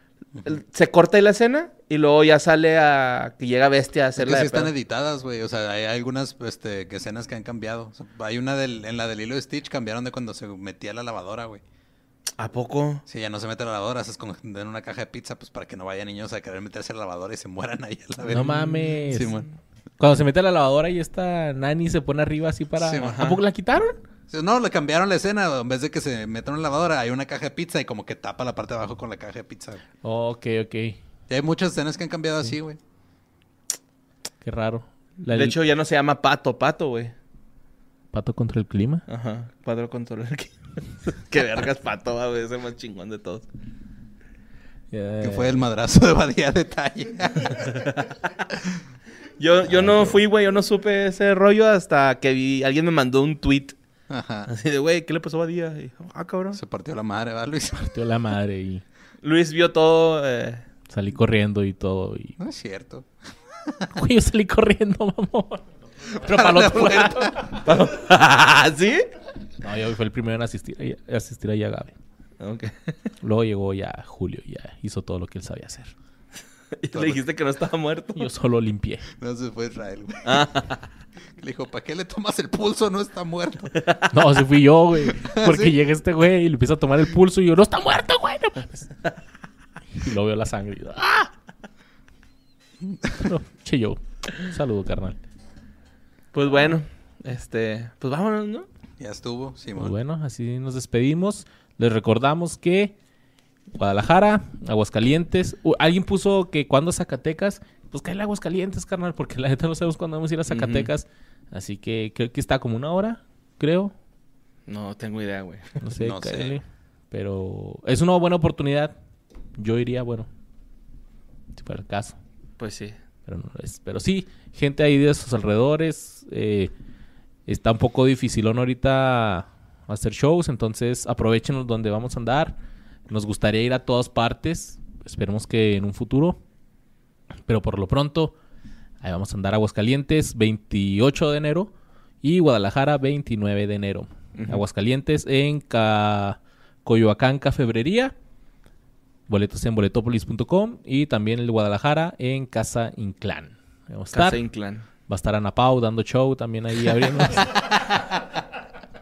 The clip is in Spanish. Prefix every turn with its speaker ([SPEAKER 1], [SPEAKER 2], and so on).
[SPEAKER 1] el- se corta ahí la escena y luego ya sale a que llega Bestia a
[SPEAKER 2] Es
[SPEAKER 1] hacer
[SPEAKER 2] que
[SPEAKER 1] la
[SPEAKER 2] sí
[SPEAKER 1] de
[SPEAKER 2] están
[SPEAKER 1] pedo.
[SPEAKER 2] editadas, güey. O sea, hay algunas este, que escenas que han cambiado. O sea, hay una del, en la del hilo de Stitch cambiaron de cuando se metía a la lavadora, güey.
[SPEAKER 1] ¿A poco?
[SPEAKER 2] Si ya no se mete a la lavadora, se esconden en una caja de pizza, pues para que no vayan niños a querer meterse a la lavadora y se mueran ahí a la verga.
[SPEAKER 3] No mames.
[SPEAKER 2] Simón.
[SPEAKER 3] Cuando se mete a la lavadora y esta nani se pone arriba así para.
[SPEAKER 2] Sí, ajá.
[SPEAKER 3] ¿A poco la quitaron?
[SPEAKER 2] Sí, No, le cambiaron la escena. En vez de que se metan a la lavadora, hay una caja de pizza y como que tapa la parte de abajo con la caja de pizza. güey.
[SPEAKER 3] Ok, ok.
[SPEAKER 2] Y hay muchas escenas que han cambiado así, güey.
[SPEAKER 3] Qué raro. La
[SPEAKER 1] De
[SPEAKER 3] del
[SPEAKER 1] hecho, ya no se llama Pato, Pato, güey.
[SPEAKER 3] pato contra el clima.
[SPEAKER 1] Ajá, cuadro control. Qué vergas, Pato, va, güey. Es el más chingón de todos.
[SPEAKER 3] Eh.
[SPEAKER 2] Que fue el madrazo de Badía de Talle.
[SPEAKER 1] Yo, yo no fui, güey. Yo no supe ese rollo hasta que vi. Alguien me mandó un tweet.
[SPEAKER 2] Ajá.
[SPEAKER 1] Así de, güey, ¿qué le pasó a Badía? Y, ah, cabrón.
[SPEAKER 2] Se partió la madre, ¿verdad, Luis?
[SPEAKER 3] Partió la madre y
[SPEAKER 1] Luis vio todo. eh,
[SPEAKER 3] salí corriendo y todo. Y...
[SPEAKER 2] No es cierto.
[SPEAKER 3] Güey, yo salí corriendo, mamón. Pero para el
[SPEAKER 2] la
[SPEAKER 3] otro lado.
[SPEAKER 1] ¿Sí?
[SPEAKER 3] No, yo fui el primero en asistir, ahí- asistir ahí a Gabe.
[SPEAKER 1] Ok.
[SPEAKER 3] Luego llegó ya Julio y ya hizo todo lo que él sabía hacer.
[SPEAKER 1] Y le dijiste que no estaba muerto.
[SPEAKER 3] Yo solo limpié.
[SPEAKER 2] No se fue Israel, güey.
[SPEAKER 3] Ah.
[SPEAKER 2] Le dijo, ¿para qué le tomas el pulso? No está muerto.
[SPEAKER 3] No, sí fui yo, güey. Porque
[SPEAKER 2] ¿Sí?
[SPEAKER 3] llega este güey y le empieza a tomar el pulso y yo, no está muerto, güey. no mames". Y lo veo la sangre. y yo, ¡ah! No, che, yo. Saludo, carnal.
[SPEAKER 1] Pues bueno, este, pues vámonos, ¿no?
[SPEAKER 2] Ya estuvo, Simón.
[SPEAKER 3] Pues bueno, así nos despedimos. Les recordamos que Guadalajara, Aguascalientes. u- Alguien puso que cuando Zacatecas. Pues que hay Aguascalientes, carnal, porque la neta no sabemos cuándo vamos a ir a Zacatecas. Así que creo que está como una hora, creo.
[SPEAKER 1] No tengo idea, güey.
[SPEAKER 3] No sé,
[SPEAKER 2] No sé.
[SPEAKER 3] cáele. Pero es una buena oportunidad. Yo iría, bueno, si fuera el caso.
[SPEAKER 1] Pues sí.
[SPEAKER 3] Pero, no lo es. pero sí, gente ahí de sus alrededores. eh, está un poco difícil ahorita hacer shows, entonces aprovechenos donde vamos a andar. Nos gustaría ir a todas partes. Esperemos que en un futuro. Pero por lo pronto, ahí vamos a andar a Aguascalientes 28 de enero y Guadalajara 29 de enero. Aguascalientes en Ca- Coyoacán Cafebrería. Boletos en boletopolis.com y también el de Guadalajara en Casa Inclán. Ahí Vamos a
[SPEAKER 1] Casa
[SPEAKER 3] estar.
[SPEAKER 1] Inclán.
[SPEAKER 3] Va a estar Ana Pau dando show también ahí abriendo.